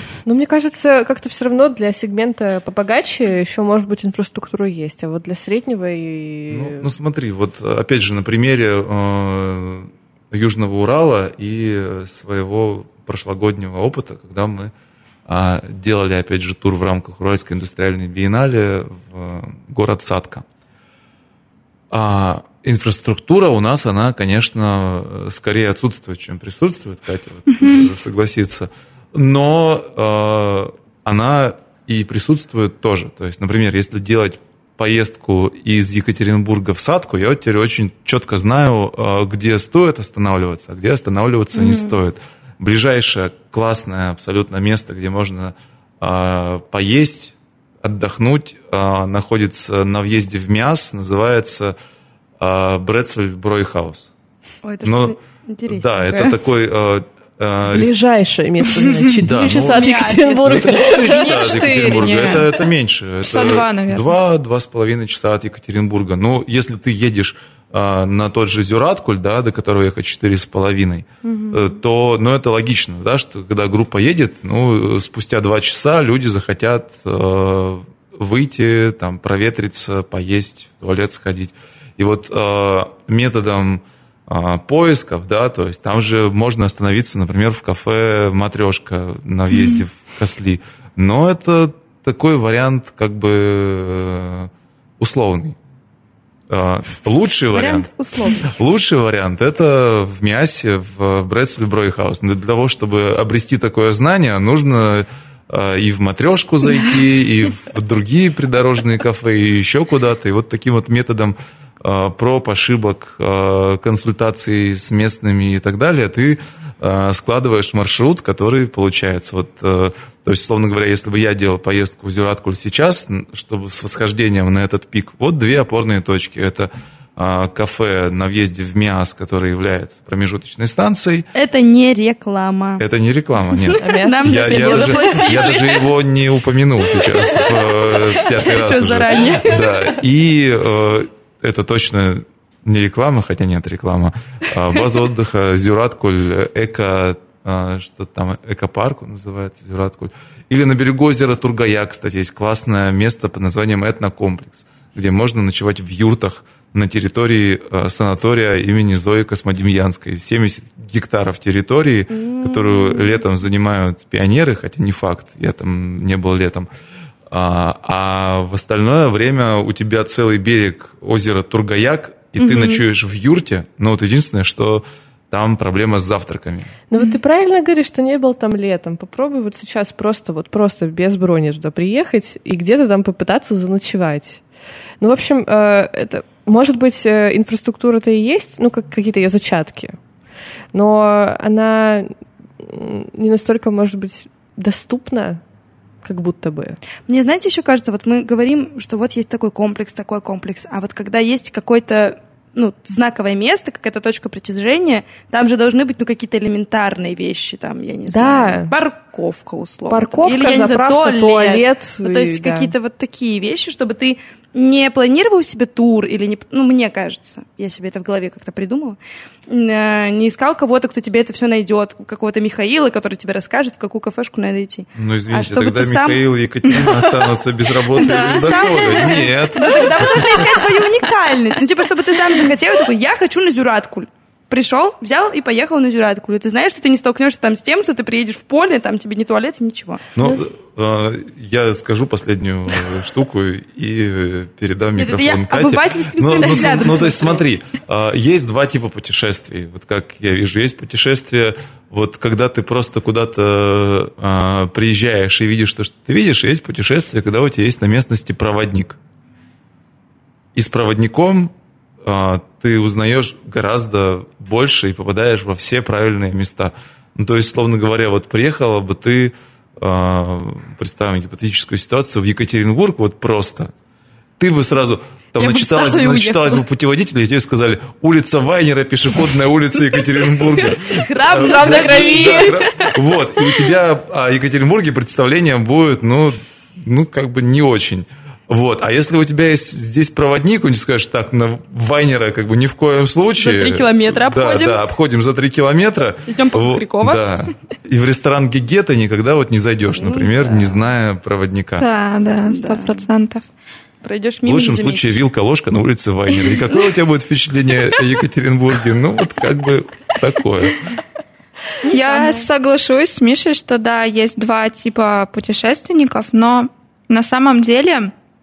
Но мне кажется, как-то все равно для сегмента побогаче еще, может быть, инфраструктура есть, а вот для среднего и... Ну, ну смотри, вот опять же на примере э, Южного Урала и своего прошлогоднего опыта, когда мы э, делали, опять же, тур в рамках Уральской индустриальной биеннале в город Садка. А инфраструктура у нас, она, конечно, скорее отсутствует, чем присутствует, Катя вот, согласится. Но э, она и присутствует тоже. То есть, например, если делать поездку из Екатеринбурга в Садку, я вот теперь очень четко знаю, э, где стоит останавливаться, а где останавливаться mm-hmm. не стоит. Ближайшее классное абсолютно место, где можно э, поесть, отдохнуть, э, находится на въезде в Миас, называется э, Брецель Бройхаус. Ой, это ну, интересно. Да, это такой э, Ближайшее место, 4 часа от Екатеринбурга. Это 4 часа от Екатеринбурга, это, это меньше. Часа два, наверное. Два, два с половиной часа от Екатеринбурга. Но если ты едешь а, на тот же Зюраткуль, да, до которого ехать четыре с половиной, угу. то, ну, это логично, да, что когда группа едет, ну, спустя два часа люди захотят э, выйти, там, проветриться, поесть, в туалет сходить. И вот э, методом э, поисков, да, то есть там же можно остановиться, например, в кафе «Матрешка» на въезде в Косли. Но это такой вариант как бы э, условный. Э, лучший вариант, условный. лучший вариант это в Миасе, в Брэдсли Бройхаус. Для того, чтобы обрести такое знание, нужно э, и в матрешку зайти, и в другие придорожные кафе, и еще куда-то. И вот таким вот методом Э, проб, ошибок, консультаций с местными и так далее, ты складываешь маршрут, который получается. Вот, то есть, словно говоря, если бы я делал поездку в Зюраткуль сейчас, чтобы с восхождением на этот пик, вот две опорные точки. Это кафе на въезде в МИАС, который является промежуточной станцией. Это не реклама. Это не реклама, нет. Нам я, я, даже, я даже его не упомянул сейчас в пятый раз уже. заранее. Да. И это точно не реклама, хотя нет реклама. А база отдыха Зюраткуль, эко, а, что там, экопарк он называется, Зюраткуль. Или на берегу озера Тургая, кстати, есть классное место под названием Этнокомплекс, где можно ночевать в юртах на территории а, санатория имени Зои Космодемьянской. 70 гектаров территории, которую летом занимают пионеры, хотя не факт, я там не был летом. А, а в остальное время у тебя целый берег озера Тургаяк, и угу. ты ночуешь в юрте, но вот единственное, что там проблема с завтраками. Ну вот ты правильно говоришь, что не был там летом. Попробуй вот сейчас просто вот просто без брони туда приехать и где-то там попытаться заночевать. Ну, в общем, э, это, может быть, э, инфраструктура-то и есть, ну, как какие-то ее зачатки, но она не настолько, может быть, доступна как будто бы. Мне, знаете, еще кажется, вот мы говорим, что вот есть такой комплекс, такой комплекс, а вот когда есть какой-то ну, знаковое место, какая-то точка притяжения, там же должны быть, ну, какие-то элементарные вещи, там, я не да. знаю, парковка, условно. Парковка, или, я заправка, не знаю, туалет. туалет ну, то есть да. какие-то вот такие вещи, чтобы ты не планировал себе тур или не... Ну, мне кажется, я себе это в голове как-то придумала. Э, не искал кого-то, кто тебе это все найдет, какого-то Михаила, который тебе расскажет, в какую кафешку надо идти. Ну, извините, а тогда Михаил сам... и Екатерина останутся без работы и без дохода. Нет. Ну, тогда мы должны искать свою уникальность. Ну, типа, чтобы ты сам захотел, такой, я хочу на Зюраткуль пришел, взял и поехал на Зюраткуль. Ты знаешь, что ты не столкнешься там с тем, что ты приедешь в поле, там тебе не туалет, ничего. Ну, э, я скажу последнюю штуку и передам микрофон Нет, Кате. Ну, ну, ну, то есть смотри, э, есть два типа путешествий. Вот как я вижу, есть путешествие, вот когда ты просто куда-то э, приезжаешь и видишь то, что ты видишь, есть путешествие, когда у тебя есть на местности проводник. И с проводником ты узнаешь гораздо больше и попадаешь во все правильные места. Ну, то есть, словно говоря, вот приехала бы ты, а, представим гипотетическую ситуацию, в Екатеринбург вот просто, ты бы сразу там Я начиталась, бы начиталась бы путеводитель, и тебе сказали, улица Вайнера, пешеходная улица Екатеринбурга. Храм, храм на крови. Вот, и у тебя о Екатеринбурге представление будет, ну, ну, как бы не очень. Вот, а если у тебя есть здесь проводник, он тебе скажет, так, на Вайнера как бы ни в коем случае. За три километра обходим. Да, да, обходим за три километра. Идем по Кукрякова. Да. И в ресторан Гегета никогда вот не зайдешь, например, не зная проводника. Да, да, сто процентов. Пройдешь В мимо, лучшем не заметишь. случае вилка-ложка на улице Вайнера. И какое у тебя будет впечатление о Екатеринбурге? Ну, вот как бы такое. Я соглашусь с Мишей, что да, есть два типа путешественников, но на самом деле